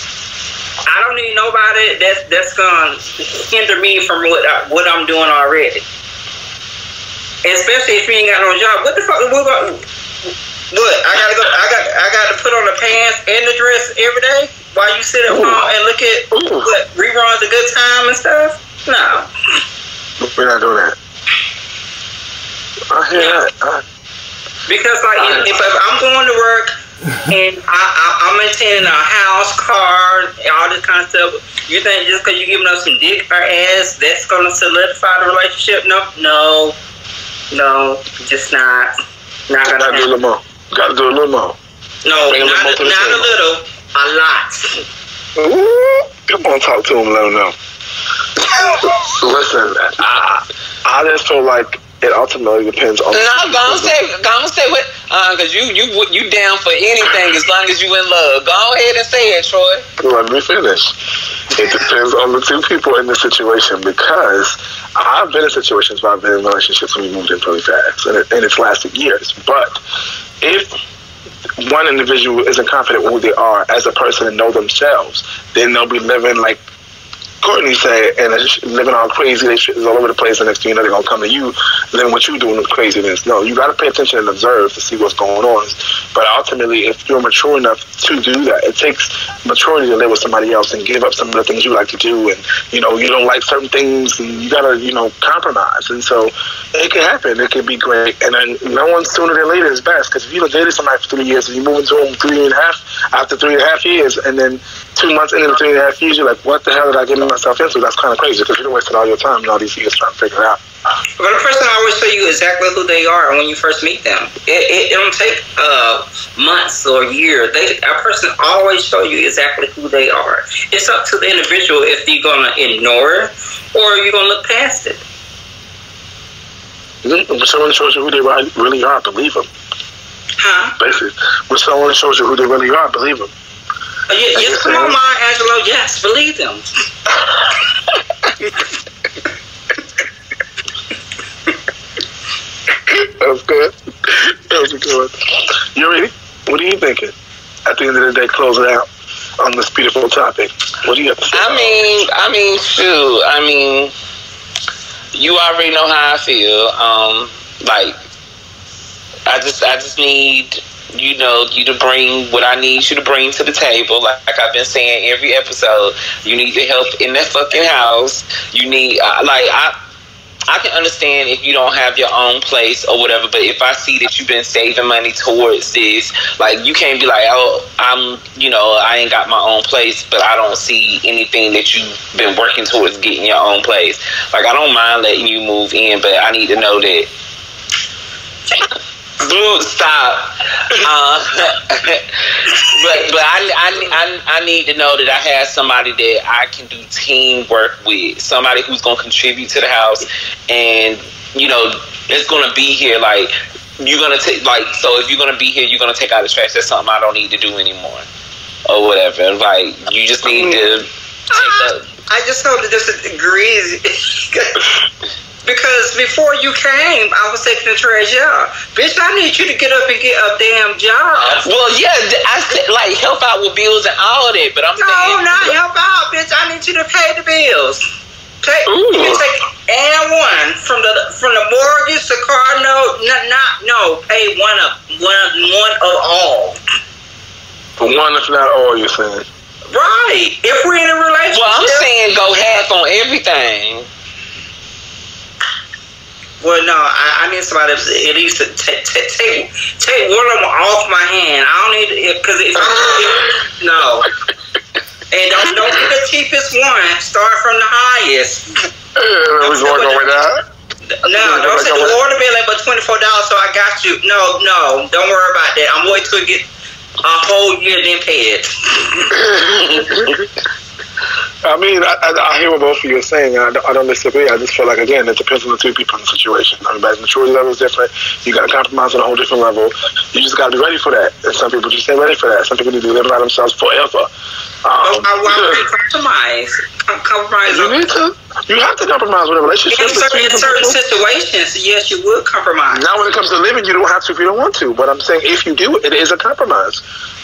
I don't need nobody that's that's gonna hinder me from what I, what I'm doing already. Especially if you ain't got no job. What the fuck? What? about- What? I gotta go. I got. I got to put on the pants and the dress every day while you sit at home and look at Ooh. what reruns of Good Time and stuff. No. We're not doing that. I hear that. I, Because like if, if I'm going to work and I, I, I'm maintaining a house, car, all this kind of stuff, you think just because you're giving us some dick or ass, that's going to solidify the relationship? No, no, no, just not. Not gonna gotta do a little more. Gotta do a little more. No, Bring a little not, more not a little, a lot. Ooh, come on, talk to him, let him know. Listen, I, I just feel like it ultimately depends on. No, go on say, go on say what, uh, cause you you you down for anything as long as you in love. Go ahead and say it, Troy. Let me finish. It depends on the two people in the situation because I've been in situations where I've been in relationships when we moved in really fast and, it, and it's lasted years. But if one individual isn't confident with who they are as a person and know themselves, then they'll be living like Courtney said, and it's living all crazy, they shit is all over the place, and next thing you know, they're gonna come to you, then what you doing with craziness. No, you gotta pay attention and observe to see what's going on. But ultimately, if you're mature enough to do that, it takes maturity to live with somebody else and give up some of the things you like to do, and you know, you don't like certain things, and you gotta, you know, compromise. And so, it can happen. It can be great, and then no one sooner than later is best. Because if you dated somebody for three years and you move into them three and a half after three and a half years, and then two months into the three and a half years, you're like, what the hell did I get myself into? That's kind of crazy because you're wasting all your time and all these years trying to figure out. But a person always show you exactly who they are when you first meet them. It, it, it don't take uh, months or years. They, a person always show you exactly who they are. It's up to the individual if you're gonna ignore it or you're gonna look past it. When someone shows you who they really are, believe them. Huh? Basically, when someone shows you who they really are, believe them. Yeah, yes, come on, Maya Angelou. Yes, believe them. that was good. That was good. You ready? What are you thinking? At the end of the day, close it out on this beautiful topic. What do you have to say? I mean, I mean, shoot. I mean, you already know how I feel. Um, like, I just, I just need you know, you to bring what I need you to bring to the table. Like, like I've been saying every episode, you need the help in that fucking house. You need, uh, like, I. I can understand if you don't have your own place or whatever, but if I see that you've been saving money towards this, like you can't be like, oh, I'm, you know, I ain't got my own place, but I don't see anything that you've been working towards getting your own place. Like I don't mind letting you move in, but I need to know that Blue, stop. Uh, but but I, I, I, I need to know that I have somebody that I can do teamwork with, somebody who's going to contribute to the house, and you know, it's going to be here. Like you're going to take, like, so if you're going to be here, you're going to take out the trash. That's something I don't need to do anymore, or whatever. Like you just need to take that. I just hope to disagree. Because before you came, I was taking the trash job. Bitch, I need you to get up and get a damn job. Well, yeah, I said like help out with bills and all that, but I'm no, saying not help out, bitch. I need you to pay the bills. Take, you can take and one from the from the mortgage, the car note, not not no, pay one of one of one of all. For one, if not all, you're saying. Right. If we're in a relationship. Well, I'm saying go half on everything. Well, no, I, I need somebody at least to take take take take one of them off my hand. I don't need because if, if no, and don't don't be the cheapest one. Start from the highest. Yeah, we going with that. No, don't say the water bill ain't but twenty four dollars. So I got you. No, no, don't worry about that. I'm waiting to get a whole year and then pay it. I mean, I, I, I, hear what both of you are saying. I, I don't disagree. I just feel like, again, it depends on the two people in the situation. Everybody's maturity level is different. You got to compromise on a whole different level. You just got to be ready for that. And some people just ain't ready for that. Some people need to live by themselves forever. Um, I, I compromise. Compromise. You need to. You have to compromise with a relationship. In certain, in certain situations, yes, you would compromise. Now, when it comes to living, you don't have to if you don't want to. But I'm saying if you do, it is a compromise.